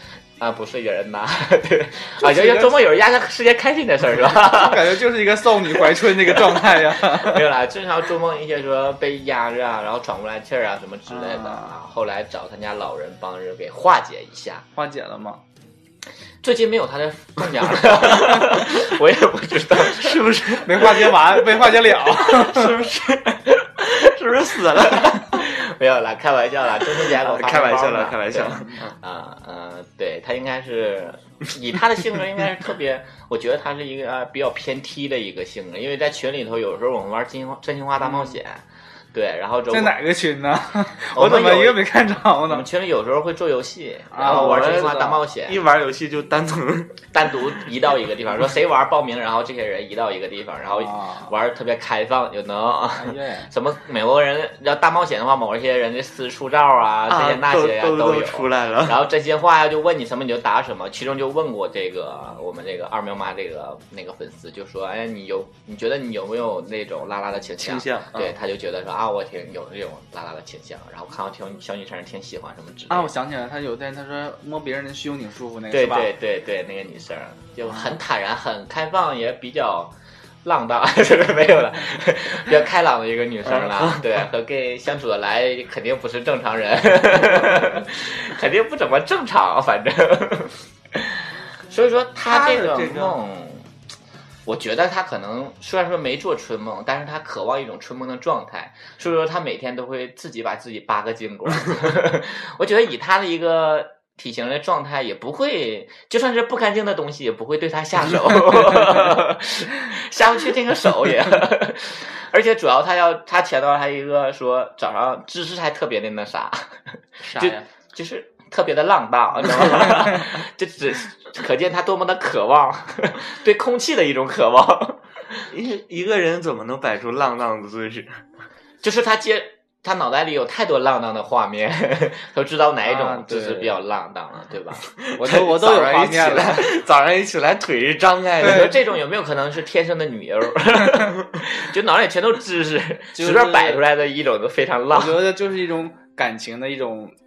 啊，不是有人 呐，对，啊，这就是一个是做梦有人压她是件开心的事儿是吧？ 感觉就是一个少女怀春这个状态呀。没有啦，经常做梦一些说被压着啊，然后喘不过来气儿啊什么之类的啊啊。后来找他家老人帮着给化解一下。化解了吗？最近没有他的动静了， 我也不知 道是不是。没化解完，没化解了。 是不是？ 是不是死了？啊没有啦，开玩笑啦，中秋节还给我发开玩笑红包了，呢开玩笑。对啊，呃，对他应该是以他的性格，应该是特别， 我觉得他是一个呃比较偏 T 的一个性格，因为在群里头有时候我们玩真心话真心话大冒险，嗯对，然后就在哪个群呢？我我们怎有么一个没看着我呢们？群里有时候会做游戏，啊然后玩真心话我知道大冒险一，玩游戏就单独单独移到一个地方，说谁玩报名，然后这些人移到一个地方，然后啊玩儿特别开放，有能啊哎呀，什么美国人要大冒险的话，某一些人的私处照啊，这些那都些呀、都有。出来了。然后这些话呀，就问你什么你就答什么。其中就问过这个我们这个二喵妈这个那个粉丝，就说：“哎，你有你觉得你有没有那种拉拉的倾向？”倾向嗯对，他就觉得说啊，我挺有这种拉拉的倾向。然后看到挺小女生挺喜欢什么之类的。啊，我想起来，他有的人他说摸别人的胸挺舒服，那个对是吧？对对对，那个女生就很坦然、很开放，也比较浪荡， 没有了，比较开朗的一个女生嗯啦。对，和 gay 相处的来，肯定不是正常人， 肯定不怎么正常，反正。 所以说，她这个她的这个梦，我觉得她可能虽然说没做春梦，但是她渴望一种春梦的状态，所以说她每天都会自己把自己扒个精光。 我觉得以她的一个体型的状态，也不会就算是不干净的东西，也不会对她下 手，下不去这个手也。 而且主要她要，她前段还有一个说早上姿势还特别的那啥，啥就呀？就是特别的浪荡，你知道吗？ 就只可见他多么的渴望，对空气的一种渴望，一一个人怎么能摆出浪荡的姿势？ 就是他接他脑袋里有太多浪荡的画面， 都知道哪一种啊对就是比较浪荡了，对吧？我都我都有早上画一起面了来。，早上一起来腿是张开我觉得的，这种有没有可能是天生的女优？ 就脑袋里全都知识，随就是便摆出来的一种都非常我浪，觉得就是一种感情的一种，